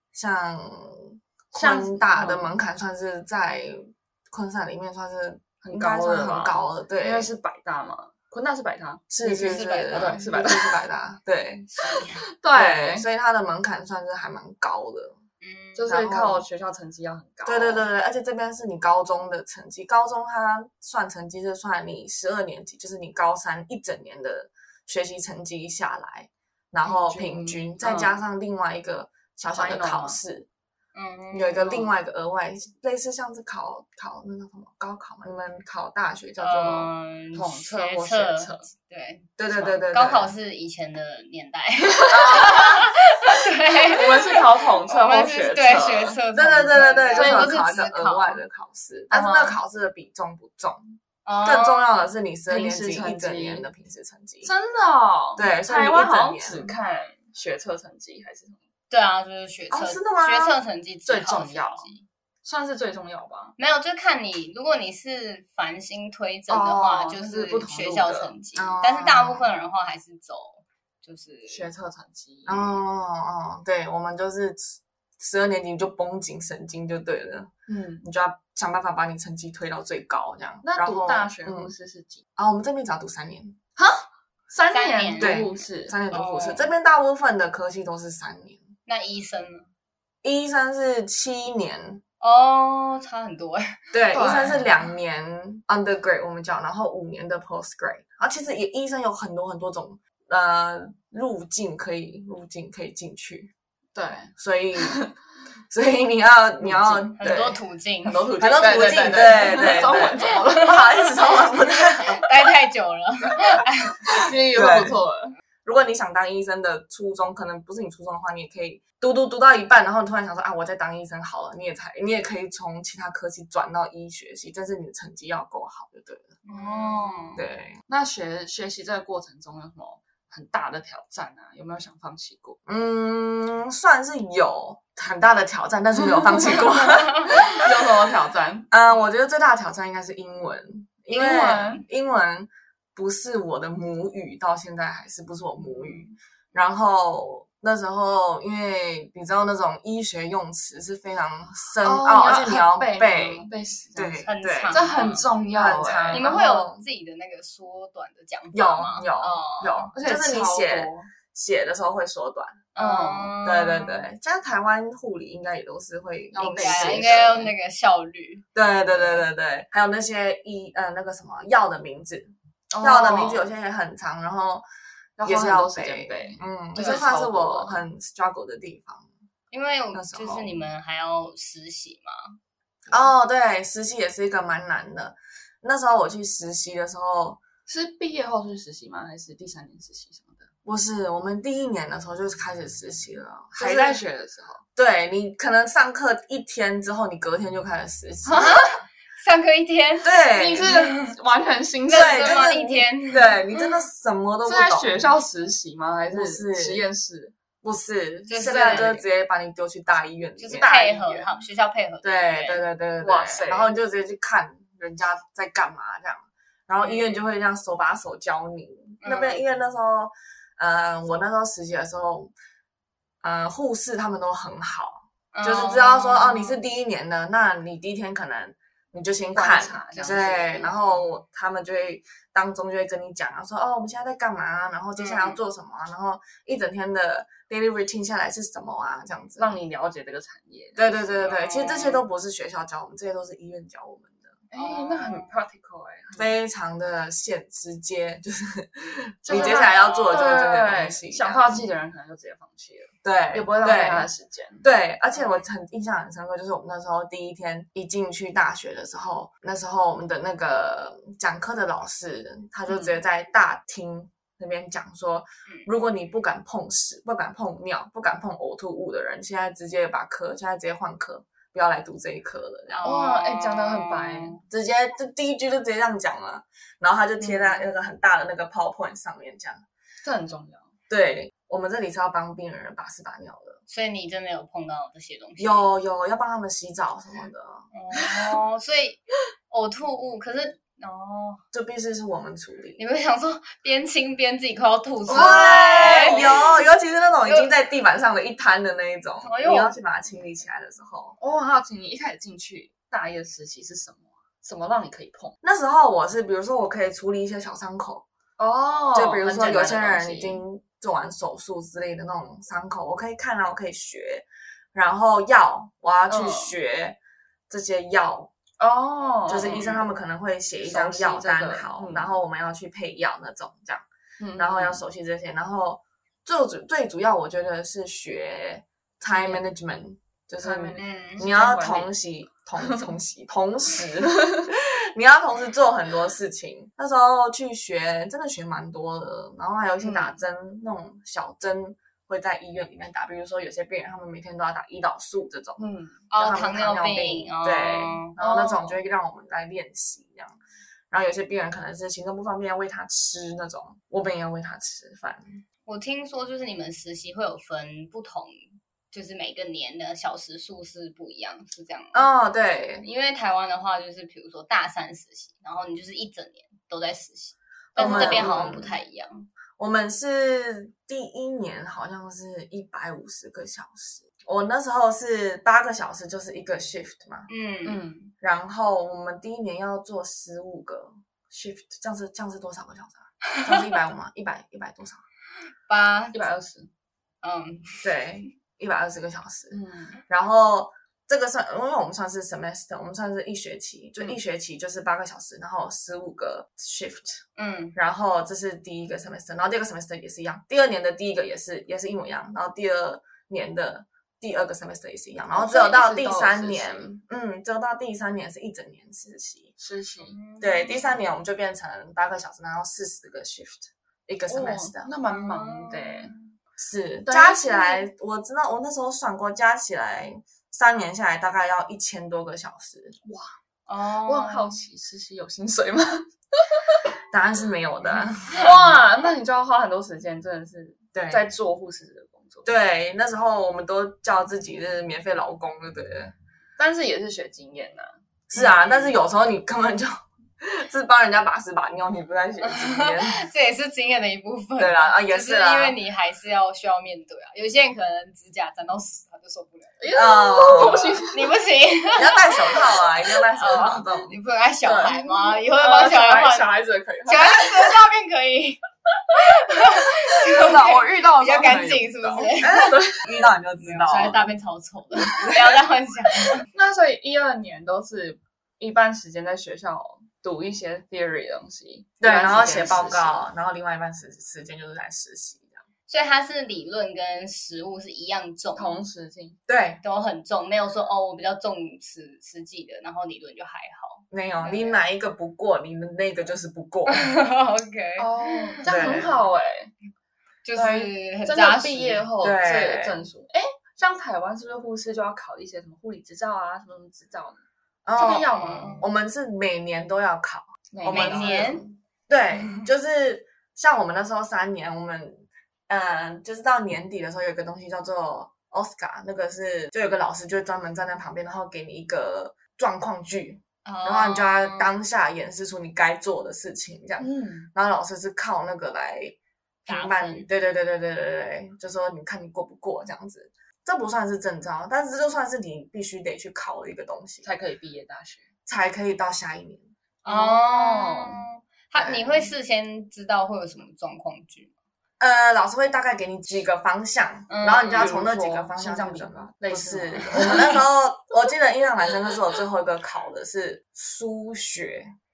像像昆大的嗯门槛算是在昆山里面算是很应该高算了很吧高了，对，因为是百大嘛。昆大是百搭，是是是是，百搭，对，是百搭。是百搭，对 对，所以它的门槛算是还蛮高的。嗯，就是然后靠学校成绩要很高。对对对对，而且这边是你高中的成绩，高中它算成绩是算你十二年级，就是你高三一整年的学习成绩下来，然后平平均嗯均再加上另外一个小小 Final 的考吗试，嗯有一个另外一个额外类似像是考考那个什么高考嘛，你们考大学叫做、嗯统测或学测测，对，对对对对，高考对是以前的年 代，对，我们是考统测我或们学是测，对学测，对对对对对，所以就是都考是一个只额外考，的考试，但是那个考试的比重不重，更更重要的是你十二年平时级一成整绩年的平时成绩。真的哦。对，所以你台一湾好像整年只看学测成绩还是什么，对啊，就是学测，哦真的吗学测成绩只最考重要成绩算是最重要吧。没有，就看你，如果你是繁星推甄的话，哦就就是不同路学校的成绩，哦但是大部分人的话还是走就是学测成绩，哦哦，对，我们就是十二年级你就绷紧神经就对了，嗯，你就要想办法把你成绩推到最高这样。那然读后大学嗯护，士是几？啊、我们这边只要读三年，三三年年读对护士，三年读护士，哦这边大部分的科系都是三年，那医生呢？医生是七年，哦，差很多哎，对，对医生是两年 undergrad 我们叫，然后五年的 postgrad。然后其实也医生有很多很多种呃路径可以入境可以进去，对，所以所以你要你要很很对多途径，很多途径，很多途径，对对对，中 文中文，不好意思，中文不太好。 待太久了，英语都不错了。如果你想当医生的初衷，可能不是你初衷的话，你也可以读读读到一半，然后你突然想说啊，我在当医生好了，你也才你也可以从其他科系转到医学系，但是你的成绩要够好就对了。哦，对，那学学习这个过程中有什么很大的挑战啊？有没有想放弃过？ 嗯，算是有很大的挑战，但是没有放弃过。有什么挑战？嗯，我觉得最大的挑战应该是英文，因为英文英文不是我的母语，到现在还是不是我母语。然后那时候，因为你知道那种医学用词是非常深哦奥，而嗯哦啊且你要背背吗，背死这对样子，很对，长这很重要很欸。长你然们会有后自己的那个缩短的讲有法吗？有哦有，而且就是你超写多写的时候会缩短。嗯，对对对，像台湾护理应该也都是会要硬背写对，写应的该要那个效率，对对对对对，还有那些医呃那个什么药的名字，药的名字有些也很长，然后哦要也花是很要多时间背嗯，对这算超是多我很 struggle 的地方。因为我那时就候是你们还要实习嘛，哦，对，实习也是一个蛮难的。那时候我去实习的时候，是毕业后去实习吗？还是第三年实习什么的？不是我们第一年的时候就开始实习了，还就是在学的时候，对你可能上课一天之后，你隔天就开始实习。上课一天，对，你 是完全新生对，认就真是吗你一天对你真的什么都 是不在懂。学校实习吗？还不是是实验室？不是，就是现在就是直接把你丢去大医院里面，就是大配一合耶他们学校配合的对对对对对，对哇塞然后你就直接去看人家在干嘛这样，然后医院就会这样手把手教你。嗯那边医院那时候，呃，我那时候实习的时候，呃，护士他们都很好，对就是知道说哦，你是第一年的，那你第一天可能。你就先看观察，这样子嗯对，然后我他们就会当中就会跟你讲啊，说哦，我们现在在干嘛啊，然后接下来要嗯做什么啊，然后一整天的 daily routine 下来是什么啊，这样子。让你了解这个产业。对对对对对，哦其实这些都不是学校教我们，这些都是医院教我们的，哎，那很哦 practical 哎，非常的现直接，就是就是你接下来要做的就是这个东西。对，想放弃的人可能就直接放弃了，对，也不会浪费他的对时间。对，而且我很印象很深刻，就是我们那时候第一天一进去大学的时候，那时候我们的那个讲课的老师，他就直嗯接在大厅。那边讲说，如果你不敢碰屎、不敢碰尿、不敢碰呕吐物的人，现在直接把课，现在直接换课，不要来读这一课了。这样哇哎讲得很白直接就第一句就直接这样讲了，然后他就贴在那个很大的那个 PowerPoint 上面这样。这很重要。对我们这里是要帮病人把屎把尿的，嗯所以你真的有碰到这些东西？有有要帮他们洗澡什么的，哦，所以呕吐物，可是哦，就必须是我们处理。你们想说边亲边自己快要吐出来，对，有，尤其是那种已经在地板上的一滩的那一种，哎呦你要去把它清理起来的时候，我很好奇，你一开始进去大一的实习是什么啊？什么让你可以碰？那时候我是，比如说我可以处理一些小伤口，哦，就比如很说简单有的些东人西已经做完手术之类的那种伤口，我可以看啊，我可以学，然后药我要去嗯学这些药，哦，就是医生他们可能会写一张熟悉药单这个好，嗯然后我们要去配药那种这样，嗯，然后要熟悉这些，然后最主最主要我觉得是学 time management，就是 Time management 嗯，你要时间管理同时同同时同时， 你要同时做很多事情。那时候去学，真的学蛮多的，然后还有一些打针、那种小针。会在医院里面打，比如说有些病人他们每天都要打胰岛素这种，嗯哦，让他糖们尿糖病，尿病哦对然后那种哦就会让我们来练习这样。然后有些病人可能是行动不方便，要喂他吃那种，我们也要喂他吃饭。我听说就是你们实习会有分不同，就是每个年的小时数是不一样，是这样吗？哦，对，因为台湾的话，就是比如说大三实习，然后你就是一整年都在实习，但是这边好像不太一样。我们是第一年好像是一百五十个小时，我那时候是八个小时就是一个 shift 嘛，嗯，嗯，然后我们第一年要做十五个 shift，这样是这样是多少个小时啊？这样是一百五吗？一百一百多少？八，一百二十，嗯，对，一百二十个小时。嗯然后这个算，因为我们算是 semester，我们算是一学期，就嗯一学期就是八个小时，然后十五个 shift，嗯，然后这是第一个 semester，然后第二个 semester 也是一样，第二年的第一个也是也是一模一样，然后第二年的第二个 semester 也是一样，然后只有到第三年哦所以一直，嗯，只有到第三年是一整年实习。实习哦嗯对，第三年我们就变成八个小时，然后四十个 shift，一个 semester，、哦那蛮忙的欸，是对加起来，我知道我那时候算过，加起来三年下来大概要一千多个小时。哦，我很好奇，实习有薪水吗？答案是没有的，嗯哇，那你就要花很多时间，真的是对在做护士的工作，，对，那时候我们都叫自己是免费劳工，对不对？但是也是学经验呐，是啊，嗯但是有时候你根本就 是帮人家把屎把尿，你不 在学经验。这也是经验的一部分。对啦，啊也只是是因啦为，你还是要需要面对啊。有些人可能指甲沾到屎，他就受不了。哦，你不行，你要戴手 套啊，一定要戴手套。这种你不能爱小孩吗？以后要呃帮小孩换，小 小孩子也可以，孩子的大便可以真的，我遇到的比较时候嗯干净，是不可能有遇到哎是？ 遇到你就知道 小孩了。大便超臭的，不要再幻想。那所以一二年都是一半时间在学校读一些 theory 的东西，对，一半然后时间写报实习，告，然后另外一半时时间就是来实习这样。 所以它是理论跟实物是一样重，同时进，对，都很重，没有说哦我比较重实实际的，然后理论就还好。没有，你哪一个不过，你的那个就是不过。嗯 OK，哦，这样很好哎，就是很真扎的实。毕业后对这有证书，哎，像台湾是不是护士就要考一些什么护理执照啊，什么什么执照呢？这边要吗？哦我们是每年都要考，我每们是年 对，就是像我们那时候三年，我们嗯、呃就是到年底的时候有一个东西叫做 Oscar，那个是就有个老师就专门站在旁边，然后给你一个状况剧，然然后你就哦要当下演示出你该做的事情，这样。嗯，然后老师是靠那个来打评判分你，对对对对对对对，就说你看你过不过这样子。这不算是正招，但是这就算是你必须得去考的一个东西，才可以毕业大学。才可以到下一年。哦。他对你会事先知道会有什么状况剧吗？呃，老师会大概给你几个方向，嗯然后你就要从那几个比方向如说心脏病去准备吗类不似是，吗我们那时候我记得印象蛮深刻，是我最后一个考的是输血，